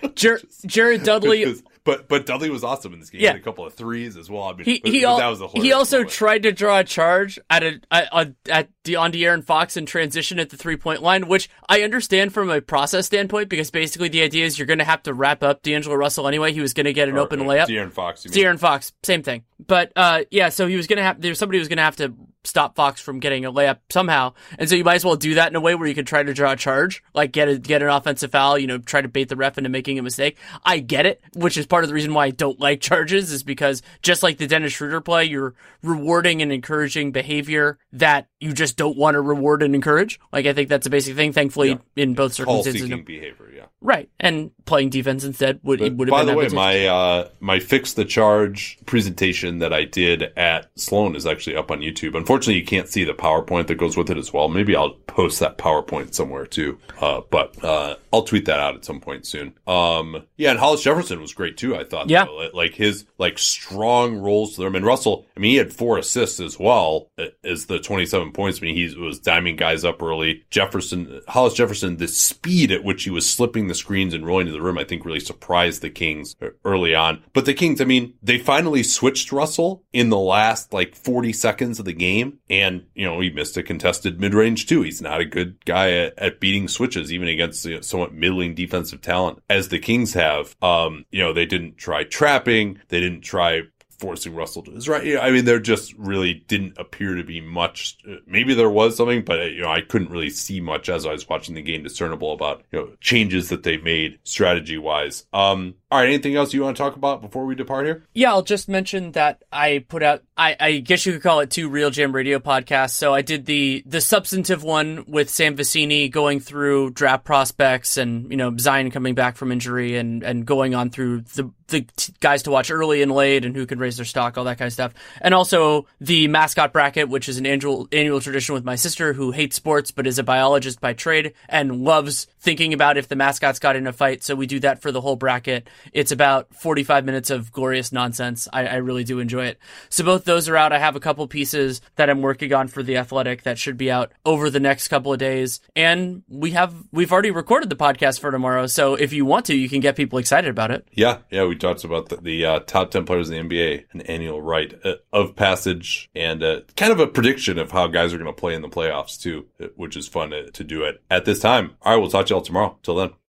Jer- Jared Dudley. but but Dudley was awesome in this game. Yeah. He had a couple of threes as well. I mean, He but- he, but that was a he also moment. tried to draw a charge at a at, at the on De'Aaron Fox in transition at the three point line, which I understand from a process standpoint because basically the idea is you're going to have to wrap up D'Angelo Russell anyway. He was going to get an Or, open uh, layup. De'Aaron Fox. you mean. De'Aaron Fox, same thing. But uh, yeah, so he was gonna have there's somebody who was gonna have to stop Fox from getting a layup somehow, and so you might as well do that in a way where you can try to draw a charge, like get a, get an offensive foul, you know, try to bait the ref into making a mistake. I get it, which is part of the reason why I don't like charges, is because just like the Dennis Schroeder play, you're rewarding and encouraging behavior that you just don't want to reward and encourage. Like I think that's a basic thing. Thankfully, Yeah. in both circumstances, seeking behavior. Yeah. right, and playing defense instead would But would have by been the way, my uh, my fix the charge presentation that I did at Sloan is actually up on YouTube. Unfortunately, you can't see the PowerPoint that goes with it as well. Maybe I'll post that PowerPoint somewhere too. Uh, but uh, I'll tweet that out at some point soon. Um, yeah, and Hollis Jefferson was great too. I thought. Yeah. though. like his like strong roles to them. And Russell, I mean, he had four assists as well uh, as the twenty seven points. I mean, he was diming guys up early. Jefferson, Hollis Jefferson, the speed at which he was slipping the screens and rolling to the rim, I think really surprised the Kings early on. But the Kings, I mean, they finally switched Russell in the last like 40 seconds of the game. And, you know, he missed a contested mid range too. He's not a good guy at, at beating switches, even against you know, somewhat middling defensive talent as the Kings have. Um, you know, they didn't try trapping. They didn't try forcing Russell to his right. I mean, there just really didn't appear to be much. uh, Maybe there was something, but uh, you know, I couldn't really see much as I was watching the game discernible about you know changes that they made strategy wise. Um, all right, anything else you want to talk about before we depart here? Yeah, I'll just mention that I put out I, I guess you could call it two RealGM Radio podcasts. So I did the the substantive one with Sam Vecenie going through draft prospects and, you know, Zion coming back from injury and, and going on through the the guys to watch early and late and who could raise raise their stock, all that kind of stuff. And also the mascot bracket, which is an annual annual tradition with my sister who hates sports but is a biologist by trade and loves thinking about if the mascots got in a fight. So we do that for the whole bracket. It's about 45 minutes of glorious nonsense. I, I really do enjoy it. So both those are out. I have a couple pieces that I'm working on for the athletic that should be out over the next couple of days. And we have, we've already recorded the podcast for tomorrow. So if you want to, you can get people excited about it. Yeah. Yeah. We talked about the, the uh, top 10 players in the NBA, an annual rite uh, of passage and uh, kind of a prediction of how guys are going to play in the playoffs too, uh, which is fun to, to do it at this time. All right. We'll talk to y'all tomorrow. Till then.